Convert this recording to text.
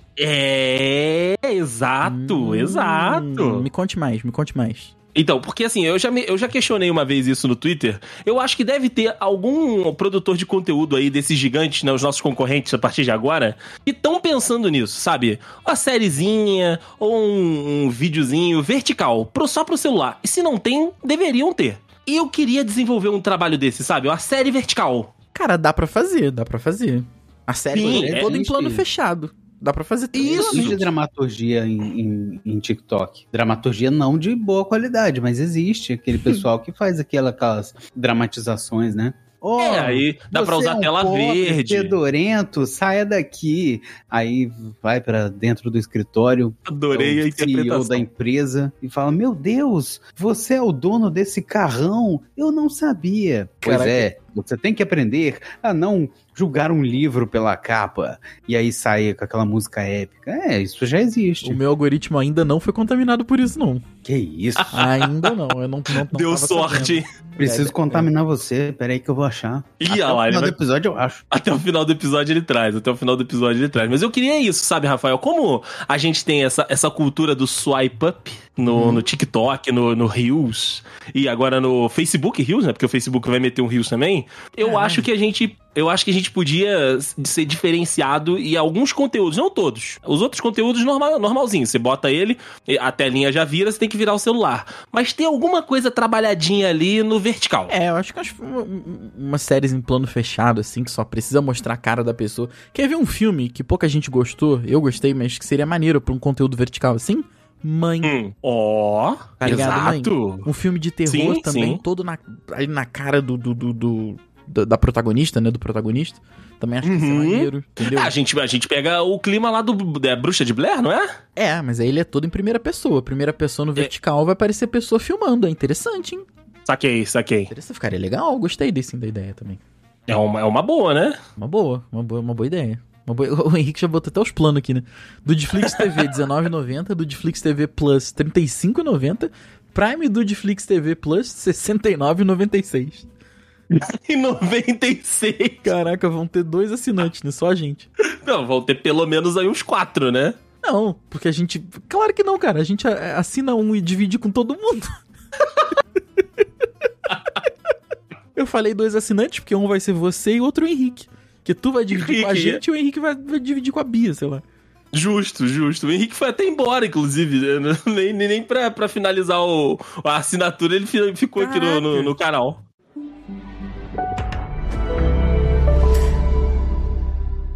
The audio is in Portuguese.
É, exato, Hum, exato. Me conte mais, me conte mais. Então, porque assim, eu já, me- eu já questionei uma vez isso no Twitter. Eu acho que deve ter algum produtor de conteúdo aí desses gigantes, né? Os nossos concorrentes a partir de agora, que estão pensando nisso, sabe? Uma sériezinha ou um, um videozinho vertical, pro, só pro celular. E se não tem, deveriam ter. E eu queria desenvolver um trabalho desse, sabe? Uma série vertical. Cara, dá pra fazer, dá pra fazer. A série Sim, é é, toda em gente. plano fechado. Dá pra fazer tudo. Isso. Existe dramaturgia em, em- em TikTok. Dramaturgia não de boa qualidade, mas existe aquele pessoal que faz aquela- aquelas dramatizações, né? Oh, É, aí dá pra você usar é a tela pobre, verde. Fedorento, saia daqui. Aí vai pra dentro do escritório, Adorei é a o CEO da interpretação. é Caraca. Pois é, você tem que aprender a não julgar um livro pela capa e aí sair com aquela música épica. É, isso já existe. O meu algoritmo ainda não foi contaminado por isso, não. é Que isso? Ainda não. Eu não, não, não Deu tava sorte. sabendo. Ah, Preciso é. contaminar você. Peraí que eu vou achar. Ih, Até olha lá, o ele final do vai- episódio eu acho. Até o final do episódio ele traz, até o final do episódio ele traz. Mas eu queria isso, sabe, Rafael? Como a gente tem essa, essa cultura do swipe up no, Uhum. no TikTok, no, no Reels, e agora no Facebook Reels, né? Porque o Facebook vai meter um Reels também. Eu Caralho. acho que a gente. Eu acho que a gente podia ser diferenciado e alguns conteúdos, não todos. Os outros conteúdos normal, normalzinho. Você bota ele, a telinha já vira, você tem que virar o celular. Mas tem alguma coisa trabalhadinha ali no vertical. É, eu acho que acho uma, uma séries em plano fechado, assim, que só precisa mostrar a cara da pessoa. Quer ver um filme que pouca gente gostou, eu gostei, mas que seria maneiro pra um conteúdo vertical assim? Mãe. Hum. Ó, Tá ligado, mãe? exato. Um filme de terror Sim, também, sim. todo na, aí na cara do, do, do- do- da, da protagonista, né? Do protagonista. Também acho que isso é Uhum. maneiro, entendeu? Ah, a, gente, a gente pega o clima lá do, da Bruxa de Blair, não é? É, mas aí ele é todo em primeira pessoa. Primeira pessoa no vertical vai aparecer pessoa filmando. É interessante, hein? Saquei, saquei. Interessante, ficaria legal. Gostei desse, da ideia também. É uma, é uma boa, né? Uma boa, uma boa, uma boa ideia. Uma boa- O Henrique já botou até os planos aqui, né? Do Netflix TV R$19,90, do Netflix TV Plus R$35,90, Prime do Netflix TV Plus R$69,96. Em 96. Caraca, vão ter dois assinantes, né? Só a gente. Não, vão ter pelo menos aí uns quatro, né? Não, porque a gente. Claro que não, cara. A gente a- assina um e divide com todo mundo. Eu falei dois assinantes, porque um vai ser você e outro o Henrique. Que tu vai dividir com a Henrique. gente e o Henrique vai, vai dividir com a Bia, sei lá. Justo, justo. O Henrique foi até embora, inclusive. né? Nem, nem, nem pra, pra finalizar o, a assinatura, ele fi- ficou aqui no, no, no canal.